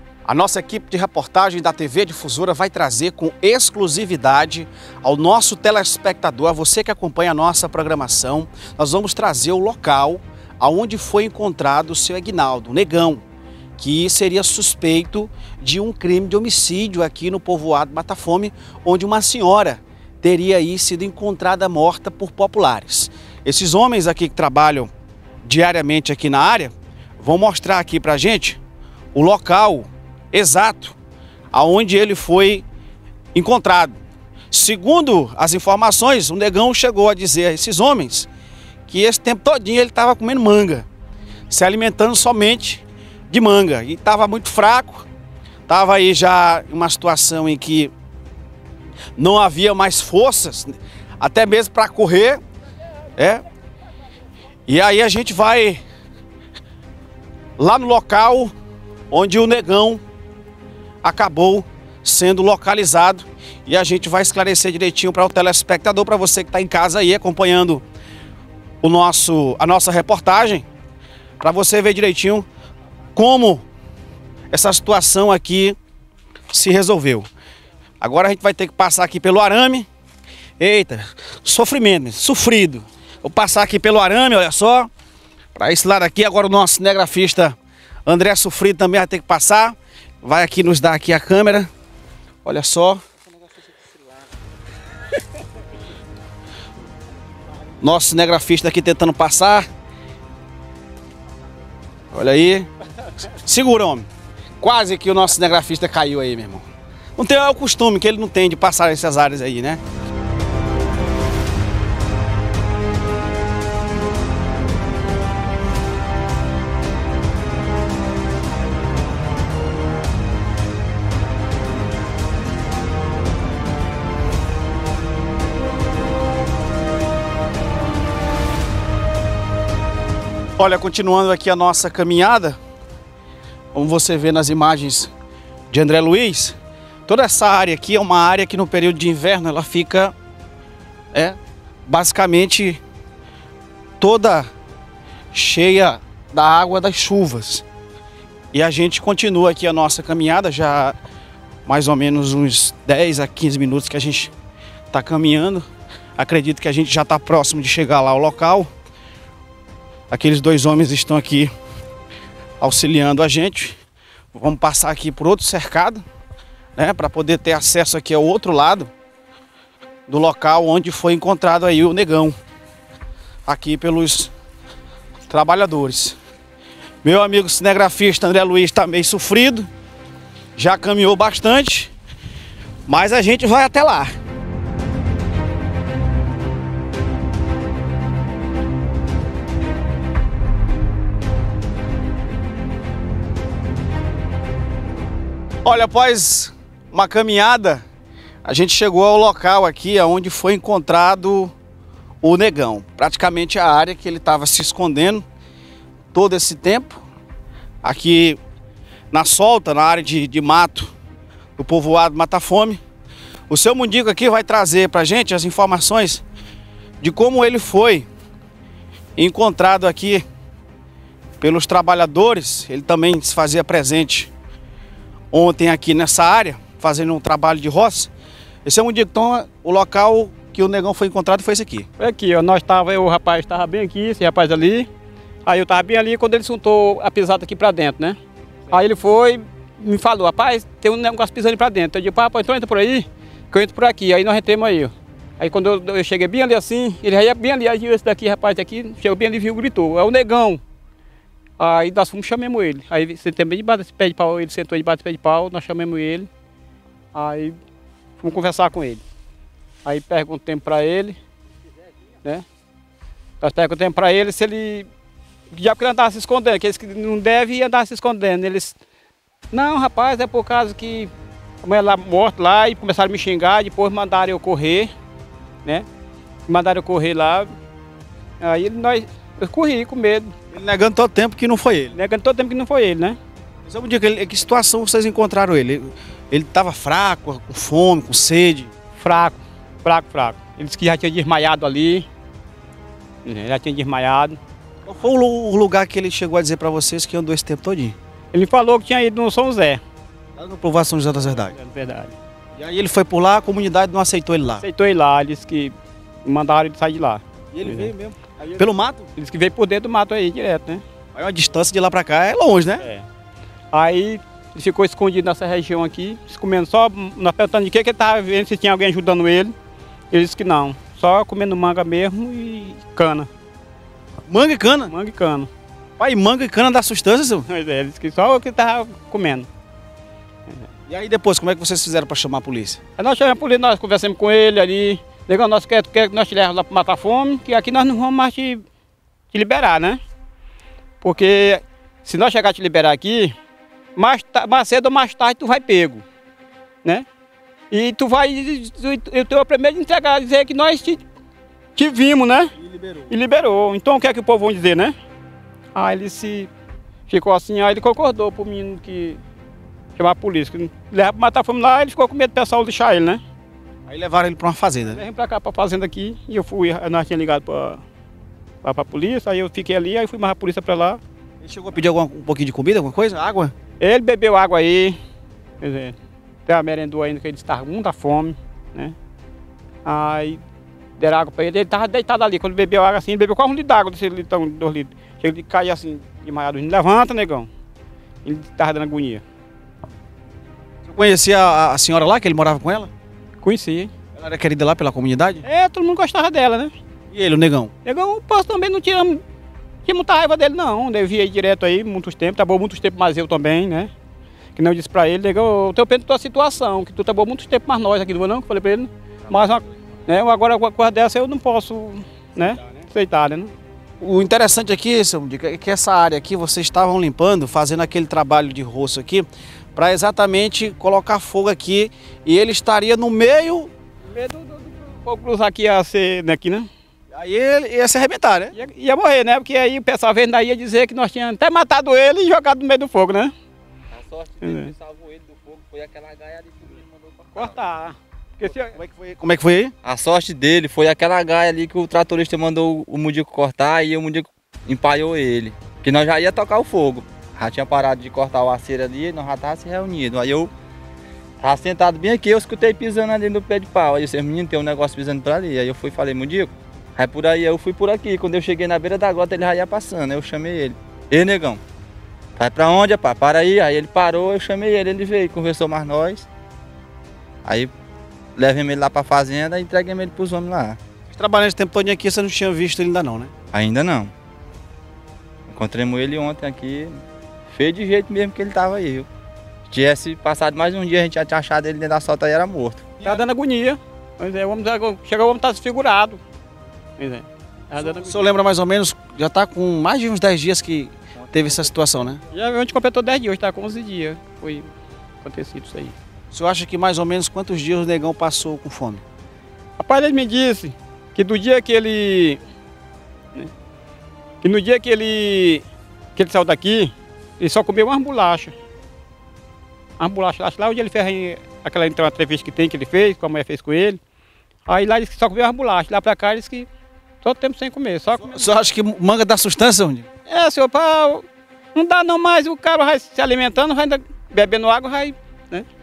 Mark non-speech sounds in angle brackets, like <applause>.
a nossa equipe de reportagem da TV Difusora vai trazer com exclusividade ao nosso telespectador, a você que acompanha a nossa programação, nós vamos trazer o local aonde foi encontrado o seu Aguinaldo, o negão, que seria suspeito de um crime de homicídio aqui no povoado Mata Fome, onde uma senhora teria aí sido encontrada morta por populares. Esses homens aqui que trabalham diariamente aqui na área vão mostrar aqui pra gente o local exato aonde ele foi encontrado. Segundo as informações, o negão chegou a dizer a esses homens que esse tempo todinho ele estava comendo manga, se alimentando somente de manga e estava muito fraco, estava aí já em uma situação em que não havia mais forças, até mesmo para correr, é. E aí a gente vai lá no local onde o negão acabou sendo localizado e a gente vai esclarecer direitinho para o telespectador, para você que está em casa aí acompanhando o nosso, a nossa reportagem, para você ver direitinho como essa situação aqui se resolveu. Agora a gente vai ter que passar aqui pelo arame. Eita, sofrimento, sofrido. Vou passar aqui pelo arame, olha só. Para esse lado aqui, agora o nosso cinegrafista André Sofrido também vai ter que passar. Vai aqui nos dar aqui a câmera. Olha só. <laughs> Nosso cinegrafista aqui tentando passar. Olha aí. Segura, homem. Quase que o nosso cinegrafista caiu aí, meu irmão. Não tem é o costume que ele não tem de passar essas áreas aí, né? Olha, continuando aqui a nossa caminhada, como você vê nas imagens de André Luiz, toda essa área aqui é uma área que no período de inverno ela fica é basicamente toda cheia da água das chuvas. E a gente continua aqui a nossa caminhada já mais ou menos uns 10 a 15 minutos que a gente está caminhando. Acredito que a gente já está próximo de chegar lá ao local. Aqueles dois homens estão aqui auxiliando a gente. Vamos passar aqui por outro cercado, né, para poder ter acesso aqui ao outro lado do local onde foi encontrado aí o negão, aqui pelos trabalhadores. Meu amigo cinegrafista André Luiz está meio sofrido, já caminhou bastante, mas a gente vai até lá. Olha, após uma caminhada, a gente chegou ao local aqui onde foi encontrado o negão. Praticamente a área que ele estava se escondendo todo esse tempo. Aqui na solta, na área de, de mato do povoado Mata Fome. O seu Mundico aqui vai trazer para gente as informações de como ele foi encontrado aqui pelos trabalhadores. Ele também se fazia presente ontem aqui nessa área, fazendo um trabalho de roça. Esse é um dia, o local que o negão foi encontrado foi esse aqui. Foi aqui, ó, nós tava, o rapaz estava bem aqui, esse rapaz ali. Aí eu estava bem ali quando ele soltou a pisada aqui para dentro, né? Aí ele foi, me falou, rapaz, tem um negócio pisando para dentro. Eu disse, papai, então entra por aí, que eu entro por aqui. Aí nós entramos aí, ó. Aí quando eu, eu, cheguei bem ali assim, ele ia bem ali, aí esse daqui, rapaz, daqui, chegou bem ali, viu, gritou, é o negão. Aí nós fomos chamamos ele. Aí sentamos debaixo desse pé de pau, ele sentou debaixo desse pé de pau, nós chamamos ele. Aí fomos conversar com ele. Aí perguntamos para ele, né? Nós perguntamos para ele se ele. Já porque ele andava se escondendo, que eles não devem andar se escondendo. Eles. Não, rapaz, é por causa que a mulher lá morta lá e começaram a me xingar, depois mandaram eu correr, né? Mandaram eu correr lá. Aí nós. Eu corri com medo. Ele negando todo tempo que não foi ele. Negando todo tempo que não foi ele, né? Só me diga, que situação vocês encontraram ele? Ele estava fraco, com fome, com sede? Fraco, fraco, fraco. Ele disse que já tinha desmaiado ali. Né? Já tinha desmaiado. Qual foi o lugar que ele chegou a dizer para vocês que andou esse tempo todinho? Ele falou que tinha ido no São Zé. Lá no povoado São José das Verdades. É verdade. E aí ele foi por lá, a comunidade não aceitou ele lá. Aceitou ele lá, disse que mandaram ele sair de lá. E ele é. veio mesmo. Pelo mato? Ele disse que veio por dentro do mato aí, direto, né? Aí uma distância de lá pra cá é longe, né? É. Aí ele ficou escondido nessa região aqui, comendo só, nós perguntando de que, que ele estava vendo, se tinha alguém ajudando ele. Ele disse que não, só comendo manga mesmo e cana. Manga e cana. Manga e cana. Pai, manga e cana dá sustância, seu. Pois é, ele disse que só o que estava comendo. E aí depois, como é que vocês fizeram pra chamar a polícia? Aí nós chamamos a polícia, nós conversamos com ele ali. Negão, nós quer, quer que nós te levemos lá para matar a fome, que aqui nós não vamos mais te, te liberar, né? Porque se nós chegar a te liberar aqui, mais, mais cedo ou mais tarde tu vai pego, né? E tu vai, eu tenho o primeiro de entregar, dizer que nós te, te vimos, né? E liberou. E liberou. Então o que é que o povo vai dizer, né? Aí ele se ficou assim, aí ele concordou pro menino que chamar a polícia, que leva pra matar a fome lá, ele ficou com medo do pessoal lixar ele, né? Aí levaram ele pra uma fazenda, né? Vem pra cá, pra fazenda aqui, e eu fui, nós tínhamos ligado pra, pra polícia, aí eu fiquei ali, aí fui mais a polícia pra lá. Ele chegou a pedir alguma, um pouquinho de comida, alguma coisa? Água? Ele bebeu água aí, quer dizer, até a merendou ainda, que ele estava com muita fome, né? Aí deram água pra ele, ele tava deitado ali, quando ele bebeu água assim, ele bebeu quase um litro d'água, desse litrão, dois litros. Chega de cair assim, desmaiado, levanta, negão. Ele tava dando agonia. Você conhecia a, a senhora lá, que ele morava com ela? Conheci, hein? Ela era querida lá pela comunidade? É, todo mundo gostava dela, né? E ele, o negão? Negão, o posto também não tinha, tinha muita raiva dele, não. Eu via direto aí, muitos tempos, trabalhou muitos tempos mais eu também, né? Que não eu disse pra ele, negão, eu tenho pena da tua situação, que tu trabalhou muitos tempos mais nós aqui, não foi não? Que eu falei pra ele. Mas uma- né, agora alguma coisa dessa eu não posso, né? Aceitar, né? O interessante aqui, seu Mudica, é que essa área aqui vocês estavam limpando, fazendo aquele trabalho de roço aqui, para exatamente colocar fogo aqui e ele estaria no meio, Medo do, do, do fogo cruzar aqui ia ser daqui, né? aí ele ia se arrebentar, né? Ia, ia morrer, né? Porque aí o pessoal vendo daí ia dizer que nós tínhamos até matado ele e jogado no meio do fogo, né? A sorte É. dele que salvou ele do fogo foi aquela gaia ali que ele mandou cortar. Cortar. Como é que foi, como é que foi aí? A sorte dele foi aquela gaia ali que o tratorista mandou o Mundico cortar e o Mundico empalhou ele. Que nós já ia tocar o fogo. Já tinha parado de cortar o aceiro ali nós já tava se reunindo. Aí eu tava sentado bem aqui, eu escutei pisando ali no pé de pau. Aí eu disse, menino, tem um negócio pisando pra ali. Aí eu fui e falei, Mundico, aí por aí eu fui por aqui. Quando eu cheguei na beira da gota, ele já ia passando. Aí eu chamei ele. Ei, negão, vai pra onde, rapaz? Para aí. Aí ele parou, eu chamei ele, ele veio, conversou mais nós. Aí levemos ele lá pra fazenda e entreguemos ele pros homens lá. Trabalhando esse tempo todo aqui, você não tinha visto ele ainda não, né? Ainda não. Encontramos ele ontem aqui, feio de jeito mesmo que ele tava aí. viu? Se tivesse passado mais um dia, a gente já tinha achado ele dentro da solta e era morto. tá dando agonia. Pois é, o homem tá- chega o homem tá desfigurado. Pois é. Tá dando O senhor lembra mais ou menos, já está com mais de uns 10 dias que teve essa situação, né? Já a gente completou 10 dias, hoje tá com 11 dias. Foi acontecido isso aí. O senhor acha que mais ou menos quantos dias o negão passou com fome? Rapaz, ele me disse que do dia que ele. né, Que no dia que ele. que ele saiu daqui, ele só comeu umas bolachas. Umas bolachas lá, onde ele fez aquela então, entrevista que tem que ele fez, como a mulher fez com ele. Aí lá ele disse que só comeu umas bolachas. Lá pra cá ele disse que todo tempo sem comer, só senhor acha que manga dá sustância, onde? É, senhor, pá, não dá não mais, o cara vai se alimentando, vai ainda bebendo água, vai, né?